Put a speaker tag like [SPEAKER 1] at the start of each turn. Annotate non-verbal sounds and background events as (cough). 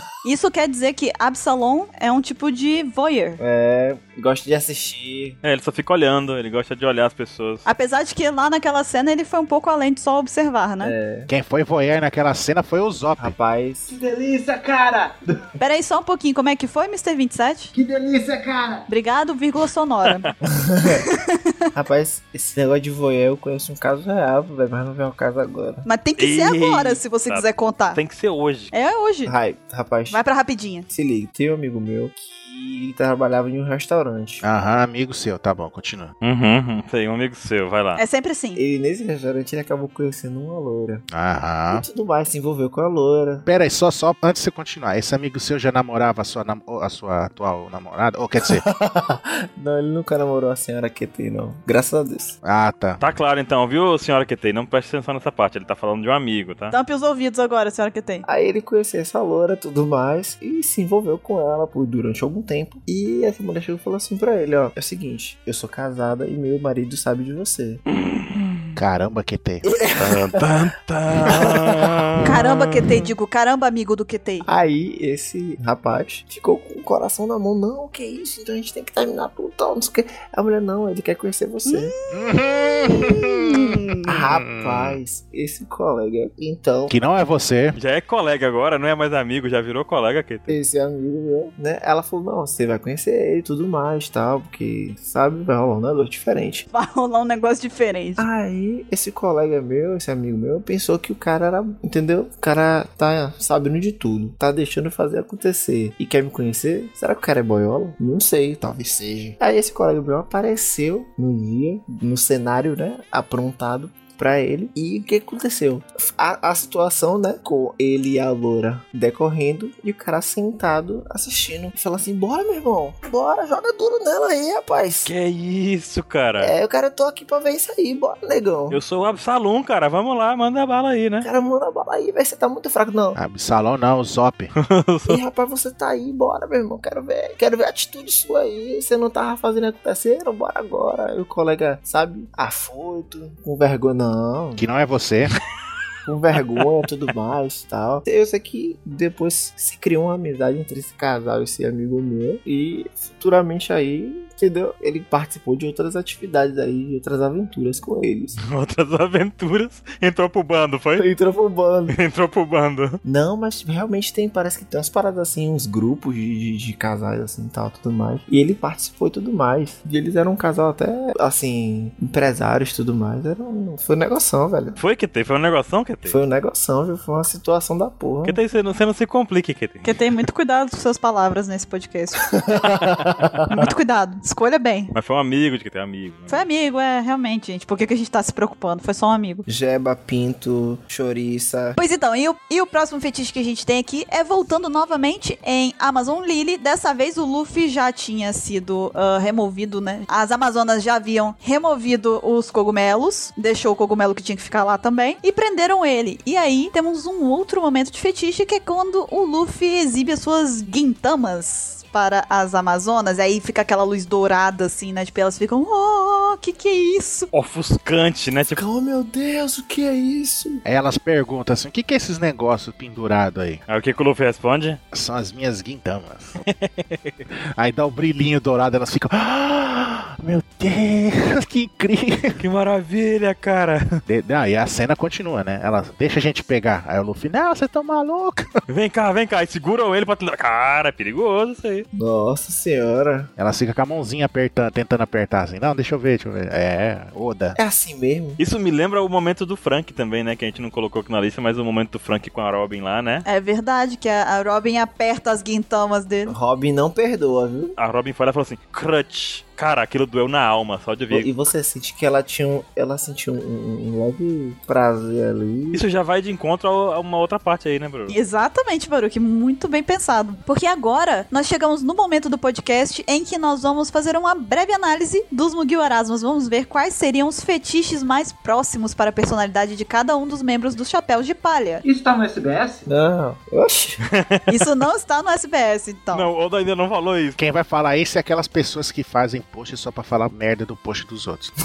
[SPEAKER 1] Isso quer dizer que Absalom é um tipo de voyeur.
[SPEAKER 2] É, gosto de assistir.
[SPEAKER 3] É, ele só fica olhando, ele gosta de olhar as pessoas.
[SPEAKER 1] Apesar de que lá naquela cena ele foi um pouco além de só observar, né?
[SPEAKER 4] Quem foi voyeur naquela cena foi o Zop.
[SPEAKER 2] é, Rapaz,
[SPEAKER 5] Que delícia, cara!
[SPEAKER 1] Peraí, só um pouquinho, como é que foi, Mr. 27?
[SPEAKER 5] Que delícia, cara!
[SPEAKER 1] Obrigado, vírgula
[SPEAKER 3] (laughs)
[SPEAKER 1] sonora.
[SPEAKER 2] rapaz, esse negócio de voyeur eu conheço um caso real, velho, mas não vem ao caso agora.
[SPEAKER 1] Mas tem que ser agora, se você
[SPEAKER 3] Eita.
[SPEAKER 1] quiser contar.
[SPEAKER 3] Tem que ser hoje.
[SPEAKER 1] É hoje.
[SPEAKER 2] Ai, rapaz,
[SPEAKER 1] Vai pra rapidinha.
[SPEAKER 2] se liga, tem um amigo meu que trabalhava em um restaurante.
[SPEAKER 4] Aham, amigo seu. Tá bom, continua.
[SPEAKER 3] Uhum, uhum. Tem um amigo seu, vai lá.
[SPEAKER 1] É sempre assim.
[SPEAKER 2] Ele, nesse restaurante, ele acabou conhecendo uma loura.
[SPEAKER 4] Aham.
[SPEAKER 2] E tudo mais, se envolveu com a loura.
[SPEAKER 4] Pera aí, só, só, antes de você continuar, esse amigo seu já namorava a sua, nam- a sua atual namorada? Ou quer dizer,
[SPEAKER 2] não, ele nunca namorou a senhora que tem, não. Graças a Deus.
[SPEAKER 4] ah tá.
[SPEAKER 3] Tá claro então, viu, senhora que tem? Não preste atenção nessa parte, ele tá falando de um amigo, tá?
[SPEAKER 1] Tampe os ouvidos agora, senhora que tem.
[SPEAKER 2] Aí ele conheceu essa loura tudo mais e se envolveu com ela por durante algum tempo. E essa mulher chegou e falou assim pra ele, ó, é o seguinte, eu sou casada e meu marido sabe de você.
[SPEAKER 4] Caramba, QT.
[SPEAKER 1] Caramba,
[SPEAKER 3] Ah.
[SPEAKER 1] QT, digo, caramba, amigo do QT.
[SPEAKER 2] Aí esse rapaz ficou com o coração na mão, não, que isso, então a gente tem que terminar tudo, tal, não sei o que. A mulher, não, ele quer conhecer você.
[SPEAKER 4] Uhum.
[SPEAKER 2] Rapaz, esse colega, então...
[SPEAKER 4] Que não é você.
[SPEAKER 3] Já é colega agora, não é mais amigo, já virou colega que tem.
[SPEAKER 2] Esse amigo meu, né? Ela falou: Não, você vai conhecer ele e tudo mais, tal, porque sabe, vai rolar um negócio diferente.
[SPEAKER 1] Vai rolar um negócio diferente.
[SPEAKER 3] Ah.
[SPEAKER 2] Aí, esse colega meu, esse amigo meu, pensou que o cara era, entendeu? O cara tá sabendo de tudo, tá deixando fazer acontecer e quer me conhecer? Será que o cara é boiola? Não sei, talvez seja. Aí, esse colega meu apareceu no dia, no cenário, né? Aprontado pra ele. E o que aconteceu? A, a situação, né? Com ele e a loura decorrendo e o cara sentado assistindo. E fala assim: Bora, meu irmão, bora, joga duro nela aí, rapaz.
[SPEAKER 3] Que é isso, cara?
[SPEAKER 2] É, o cara, eu tô aqui pra ver isso aí, bora, negão.
[SPEAKER 3] Eu sou o Absalom, cara. Vamos lá, manda bala aí, (laughs) né?
[SPEAKER 2] Cara, manda a bola aí, velho. Você tá muito fraco,
[SPEAKER 4] (laughs)
[SPEAKER 2] não.
[SPEAKER 4] Absalão Ah, não, o Zop.
[SPEAKER 2] E rapaz, você tá aí, bora, meu irmão. Quero ver, quero ver a atitude sua aí. Você não tava fazendo acontecer, bora agora. E o colega, sabe, afoito, com vergonha, não,
[SPEAKER 4] Que não é você.
[SPEAKER 2] com vergonha, tudo mais tal. Eu sei que depois se criou uma amizade entre esse casal, esse amigo meu. E futuramente aí, entendeu? Ele participou de outras atividades aí, de outras aventuras com eles.
[SPEAKER 3] Outras aventuras. Entrou pro bando, foi?
[SPEAKER 2] Entrou pro bando.
[SPEAKER 3] Entrou pro bando.
[SPEAKER 2] Não, mas realmente tem, parece que tem umas paradas assim, uns grupos de, de, de casais assim tal, tudo mais. E ele participou e tudo mais. E eles eram um casal até, assim, empresários e tudo mais. Era um, foi um negoção, velho.
[SPEAKER 3] Foi que tem, foi um negoção que tem.
[SPEAKER 2] Foi um negoção, viu? Foi uma situação da porra.
[SPEAKER 3] Que tem, você não, você não se complique, que tem.
[SPEAKER 1] QT, muito cuidado com suas palavras nesse
[SPEAKER 3] (laughs)
[SPEAKER 1] podcast. muito cuidado. Escolha bem.
[SPEAKER 3] Mas foi um amigo de que tem amigo. né?
[SPEAKER 1] Foi amigo, é, realmente, gente. Por que, que a gente tá se preocupando? Foi só um amigo.
[SPEAKER 2] Jeba, Pinto, Chouriça.
[SPEAKER 1] Pois então, e o, e o próximo fetiche que a gente tem aqui é voltando novamente em Amazon Lily. Dessa vez o Luffy já tinha sido ah, removido, né? As Amazonas já haviam removido os cogumelos, deixou o cogumelo que tinha que ficar lá também, e prenderam ele. E aí temos um outro momento de fetiche que é quando o Luffy exibe as suas guintamas. Para as Amazonas, e aí fica aquela luz dourada, assim, né? Tipo, elas ficam, oh, que que é isso?
[SPEAKER 3] Ofuscante, né? Tipo,
[SPEAKER 2] Oh meu Deus, o que é isso?
[SPEAKER 4] Elas perguntam assim: o que, que é esses negócios pendurados aí?
[SPEAKER 3] aí o que que o Luffy responde?
[SPEAKER 4] São as minhas guindamas. aí dá o brilhinho dourado, elas ficam. "Ah, meu Deus, que incrível!
[SPEAKER 3] Que maravilha, cara.
[SPEAKER 4] De- não, e a cena continua, né? Ela deixa a gente pegar. Aí o Luffy, não, você tá maluco.
[SPEAKER 3] (laughs) Vem cá, vem cá. E seguram ele pra... te- Cara, é perigoso isso aí.
[SPEAKER 2] Nossa senhora.
[SPEAKER 4] Ela fica com a mãozinha apertando, tentando apertar assim. Não, deixa eu ver, deixa eu ver. É, Oda.
[SPEAKER 2] É assim mesmo?
[SPEAKER 3] Isso me lembra o momento do Frank também, né? Que a gente não colocou aqui na lista, mas o momento do Frank com a Robin lá, né?
[SPEAKER 1] É verdade que a, a Robin aperta as guintamas dele.
[SPEAKER 2] Robin não perdoa, viu?
[SPEAKER 3] A Robin foi lá e falou assim: Crutch. Cara, aquilo doeu na alma, só de ver.
[SPEAKER 2] E você sente que ela tinha um, ela sentiu um, um- um leve prazer ali.
[SPEAKER 3] Isso já vai de encontro ao- a uma outra parte aí, né, Bruno?
[SPEAKER 1] Exatamente, Baruque, muito bem pensado. Porque agora nós chegamos no momento do podcast em que nós vamos fazer uma breve análise dos Mugiwaras. Nós vamos ver quais seriam os fetiches mais próximos para a personalidade de cada um dos membros dos Chapéus de Palha.
[SPEAKER 5] Isso tá no SBS?
[SPEAKER 2] Não, oxi.
[SPEAKER 1] Isso não está no SBS, então.
[SPEAKER 3] Não, o Oda ainda não falou isso.
[SPEAKER 4] Quem vai falar isso é aquelas pessoas que fazem post só pra falar merda do post dos outros.